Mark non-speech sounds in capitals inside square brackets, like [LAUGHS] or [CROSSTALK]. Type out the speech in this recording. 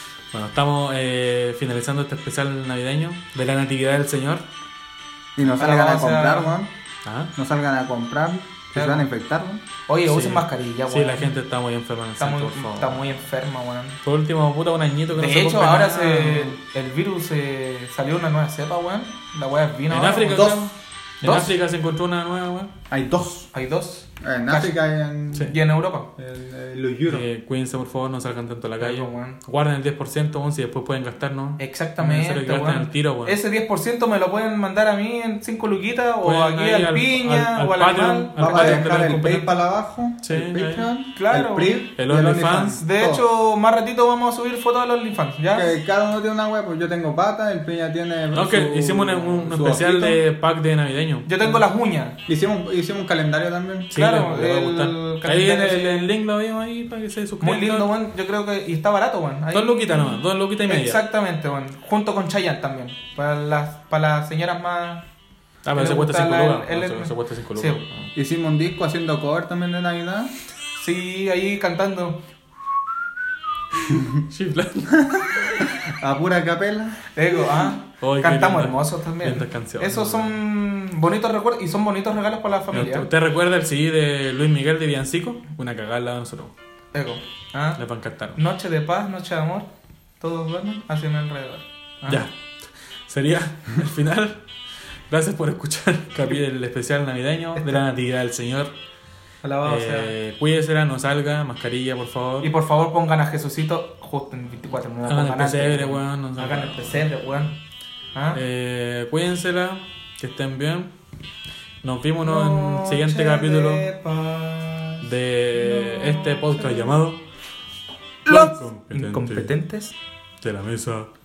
Bueno, estamos eh, finalizando este especial navideño de la Natividad del Señor. Y no Ahora salgan a vamos a- comprar, weón. Ah, No salgan a comprar. Que se Claro. van a infectar, weón. Oye, Sí. usen mascarilla, Sí, weón. la gente está muy enferma en el está centro, muy, por favor. está muy enferma, weón. Por último, puta, un añito que no De se hecho, compra ahora nada. se, el virus se, salió una nueva cepa, weón. La weá es vino. En ahora, África, weón. creo. En Dos. África se encontró una nueva, weón. Hay dos. Hay dos. En Casi. África y en. Sí. Y en Europa. en, eh, los Euro. Eh, cuídense, por favor, no salgan tanto a la calle. Claro, weón. Guarden el 10%, weón, si después pueden gastar, ¿no? Exactamente, Eso es lo que gastan weón. al tiro, weón. Ese 10% me lo pueden mandar a mí en 5 luquitas o Pueden aquí ahí al, al- piña al- o al al animal. Patreon. Vamos a Aparte de dejar los el componentes. PayPal abajo, Sí, el Patreon, Claro. el PRIV, El OnlyFans. De hecho, más ratito vamos a subir fotos de los OnlyFans, ¿ya? que cada uno tiene una web, pues yo tengo patas, el Peña tiene. No, que su- hicimos un, un su especial ojito. de pack de navideño. Yo tengo las uñas. Hicimos, hicimos un calendario también. Sí, claro, les- les va a el gustar. Ahí en calendario el, sí. el link lo vimos ahí para que se suscriban. Muy lindo, weón. Yo creo que. Y está barato, weón. Ahí- Dos luquitas nomás, dos luquitas y media. Exactamente, weón. Junto con Chayanne también. Para las, para las señoras Ah, más. pero Le se cuesta gusta 5 la- lucas. el- Ah, se- Se cuesta 5 Sí. [LAUGHS] lucas. Hicimos un disco haciendo cover también de Navidad. Sí, ahí cantando. Chifla. A pura capela. Ego, ¿ah? Ay, qué Cantamos linda- hermosos también. lindas canciones, Esos son bonitos recuerdos y son bonitos regalos para la familia. ¿Usted recuerda el CD de Luis Miguel de Villancico? Una cagada al lado de nosotros. Ego, ¿ah? Les van a encantar. Noche de paz, noche de amor. Todos duermen hacia mi alrededor. ¿ah? Ya. Sería el final. Gracias por escuchar capi- el especial navideño de la Natividad del Señor. Alabado Oh, sea. Eh, cuídesela, no salga, mascarilla, por favor. Y por favor pongan a Jesucito justo en 24 no lo Hagan Ah, el pongan antes, pesebre, weón, no sé. Hagan el pesebre, weón. ¿Ah? Eh, cuídensela, que estén bien. Nos vimos ¿no? en el Noche siguiente capítulo de paz. de este podcast llamado Los Incompetentes incompetentes de la mesa.